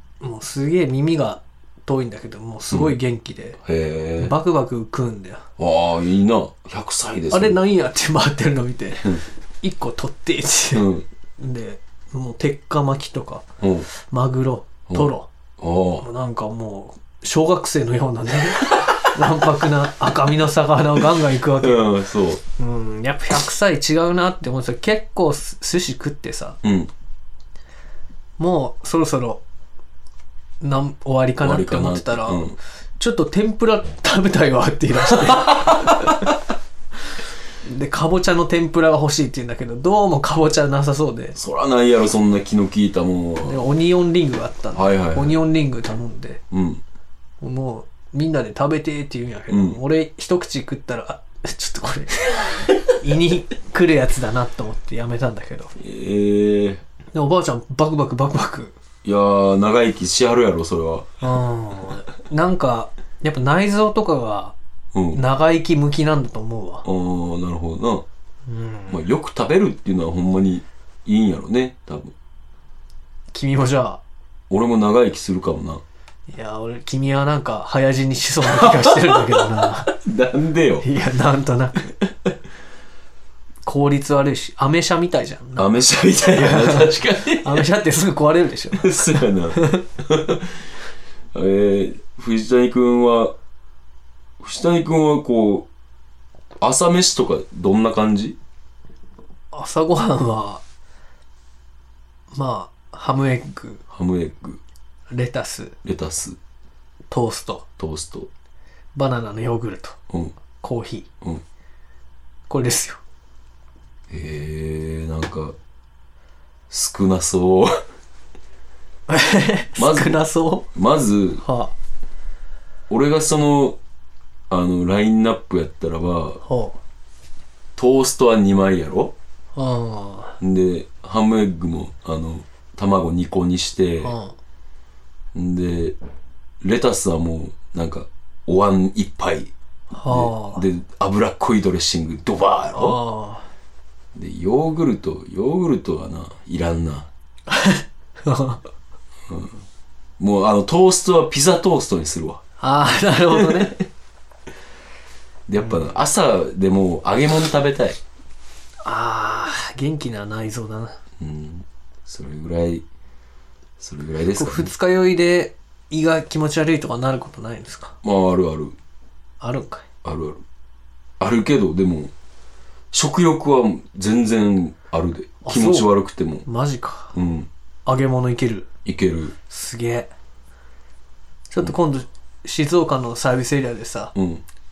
もうすげえ耳が遠いんだけど、もうすごい元気で、へー。バクバク食うんだよ。ああ、いいな。100歳です、あれな。なんやって回ってるの見てうん、 1個取ってっうて、ん、で、もう鉄火巻きとか、うん。マグロ、トロ、ああ、なんかもう、小学生のようなね、 乱白な赤身の魚をガンガン行くわけ。うん、そう。うん、やっぱ100歳違うなって思ってた結構す寿司食ってさ、うん。もうそろそろ、なん終わりかなって思ってたら、終わりかなってちょっと天ぷら食べたいわって言い出して。 で、かぼちゃの天ぷらが欲しいって言うんだけど、どうもかぼちゃなさそうで、そらないやろ、そんな気の利いたもんでは。オニオンリングがあったんで、はいはいはいオニオンリング頼んで、うん。もうみんなで食べてって言うんやけど、うん俺一口食ったらあちょっとこれ 胃に来るやつだなと思ってやめたんだけどええー。でおばあちゃんバクバクバクバクいやー、長生きしはるやろ、それは。うんなんかやっぱ内臓とかがうん。あ長生き向きなんだと思うわあー、なるほどうんな。まあ、よく食べるっていうのはほんまにいいんやろね、多分。君もじゃあ俺も長生きするかもな。いや俺君はなんか早死にしそうな気がしてるんだけどななんでよ。いやなんとなく効率悪いしアメ車みたいじゃんアメ車みたいな。確 かに。アメ車ってすぐ壊れるでしょそうやな。えー、藤谷くんは、藤谷くんはこう、朝飯とかどんな感じ朝ごはんは、まあ、ハムエッグ、ハムエッグ、レタス、レタス、トースト、トースト。バナナのヨーグルト、うん。コーヒー。うんこれですよ。えー、なんか、少なそう。 まず少なそまず、うは俺がその、あの、ラインナップやったらばあ、、はトーストは2枚やろあ、あんで、ハムエッグも、あの、卵2個にして、あ、んで、レタスはもう、なんか、お椀一杯ではあ、で、脂っこいドレッシング、ドバーやろあで、ヨーグルト、ヨーグルトはな、いらんな。あ、もう、あの、トーストはピザトーストにするわ。ああ、なるほど ね。で、やっぱな、朝でもう揚げ物食べたい。ああ、元気な内臓だな。うん。それぐらい、それぐらいですこうかね。二日酔いで胃が気持ち悪いとかなることないんですかまあ、あるある。あるんかい。あるある。あるけど、でも、食欲は全然あるで。あ気持ち悪くても。マジか。うん。揚げ物いける。いける。すげえちょっと今度、静岡のサービスエリアでさうん。